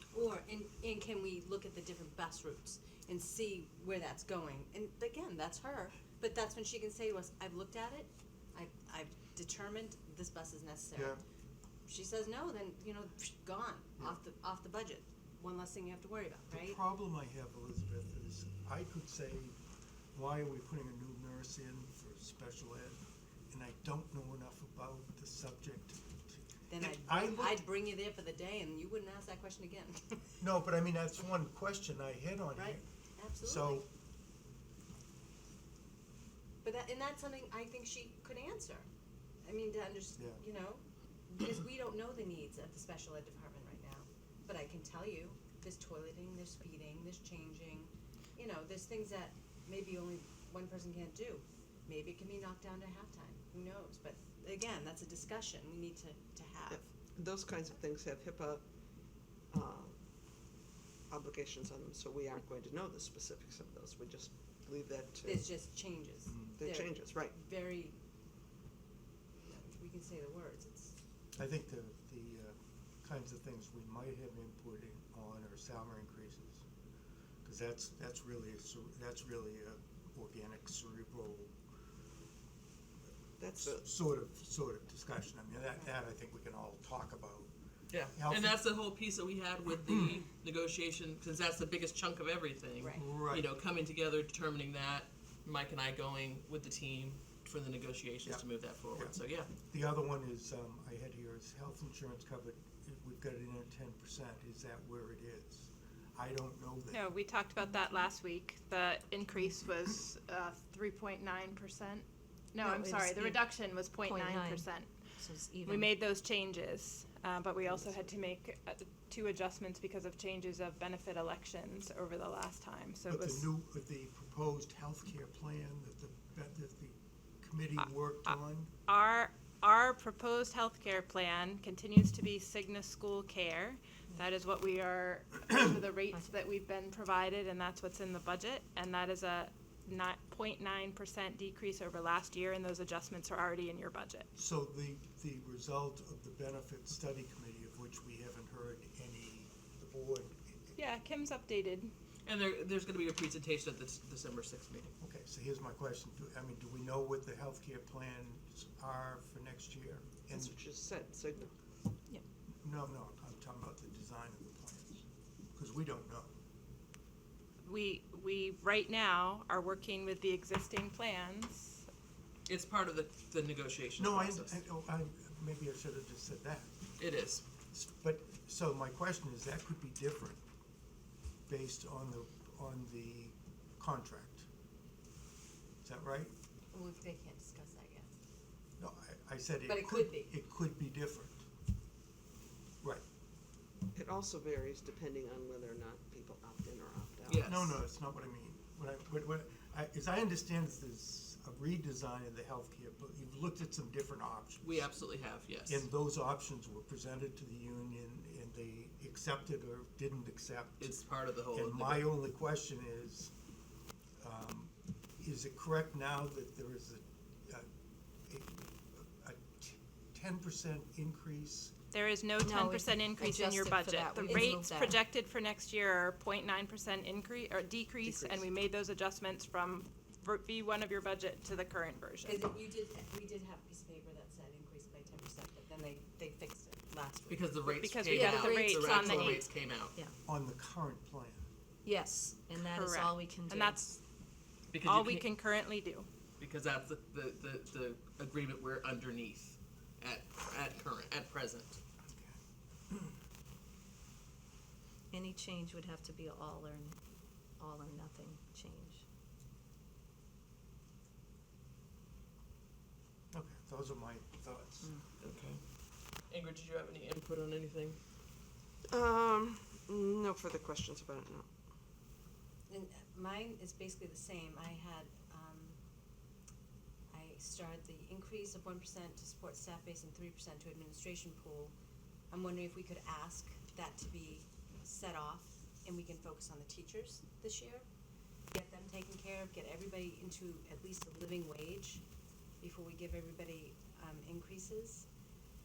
Or, and, and can we look at the different bus routes and see where that's going? And again, that's her, but that's when she can say to us, I've looked at it, I've, I've determined this bus is necessary. Yeah. Hmm. She says no, then, you know, psh, gone, off the, off the budget, one less thing you have to worry about, The right? problem I have, Elizabeth, is I could say, why are we putting a new nurse in for special ed? And I don't know enough about the subject. to- Then If I I'd, looked- I'd bring you there for the day and you wouldn't ask that question again, No, but I mean, that's one question I hit on here. right? Absolutely. So, But that, and that's something I think she could answer. I mean, to understand, Yeah. you know, because we don't know the needs of the special ed department right now. But I can tell you, there's toileting, there's feeding, there's changing, you know, there's things that maybe only one person can't do. Maybe it can be knocked down to halftime, who knows? But again, that's a discussion we need to, to have. those kinds of things have HIPAA uh, obligations on them, so we aren't going to know the specifics of those. We just leave that to There's just changes. the They're changes, right? Very, we can say the words, it's, I think the, the uh, kinds of things we might have input in on are salary increases. Cause that's, that's really, a cere- that's really a organic cerebral That's a, sort of, sort of discussion. I mean, that, that I think we can all talk about. Yeah, Healthy. Mm. and that's the whole piece that we had with the negotiation, because that's the biggest chunk of everything. Right. Right. You know, coming together, determining that, Mike and I going with the team for the negotiations to Yeah. move that forward. Yeah. So yeah, The other one is, um, I had here is health insurance covered, we've got it in at ten percent, is that where it is? I don't know that. No, we talked about that last week. The increase was uh, three point nine percent. No, No, I'm it sorry, was the eight- reduction was 0.9 percent. 0.9. So it's even. We made those changes, uh, but we also had to make uh, two adjustments because of changes of benefit elections over the last time, so it But the was. new, but the proposed healthcare plan that the, that that the committee worked on, Our, our proposed healthcare plan continues to be Cigna School Care. That is what we are, for the rates that we've been provided, and that's what's in the budget, and that is a not, point nine percent decrease over last year, and those adjustments are already in your budget. so the, the result of the benefit study committee, of which we haven't heard any, the board, Yeah, Kim's updated. and there, there's going to be a presentation at the s- December sixth meeting. okay, so here's my question, do, I mean, do we know what the healthcare plans are for next year? And, that's what you said, Cigna. no, no, I'm talking about the design of the plans, because we don't know. We, we, right now, are working with the existing plans. It's part of the the negotiation No, I, process. I- oh, I, maybe I should have just said that. it is. S- But, so my question is, that could be different based on the, on the contract. Is that right? well, they can't discuss that yet. No, I, I said it could. But it could be. It could be different. Right. It also varies depending on whether or not people opt in or opt out. Yes. No, no, that's not what I mean. What I, what, what, I, as I understand this, there's a redesign of the healthcare, but you've looked at some different options. We absolutely have yes. And those options were presented to the union and they accepted or didn't accept. it's part of the whole. And my only question is, um, is it correct now that there is a, a, a ten percent increase? There is no No, ten it's percent increase in your adjusted for budget. that. The We moved rates that. projected for next year are 0.9 percent increase, or decrease, and Decrease. we made those adjustments from ver- V one of your budget to the current version. Cause it- you did, we did have a piece of paper that said increase by ten percent, but then they, they fixed it last week. because the rates Because we came got out. the rates the on actual the eighth. rates came out On the current plan. Yes, and that is all we can do. And that's because all you we can't- can currently do. because that's the, the, the, the agreement we're underneath at, at current, at present. Any change would have to be all or, n- all or nothing change. Okay, those are my thoughts. Okay. Ingrid, did you have any input on anything? Um, no further questions about it, no. And uh, mine is basically the same, I had, um, I started the increase of one percent to support staff base and three percent to administration pool. I'm wondering if we could ask that to be set off and we can focus on the teachers this year? Get them taken care of, get everybody into at least a living wage before we give everybody, um, increases?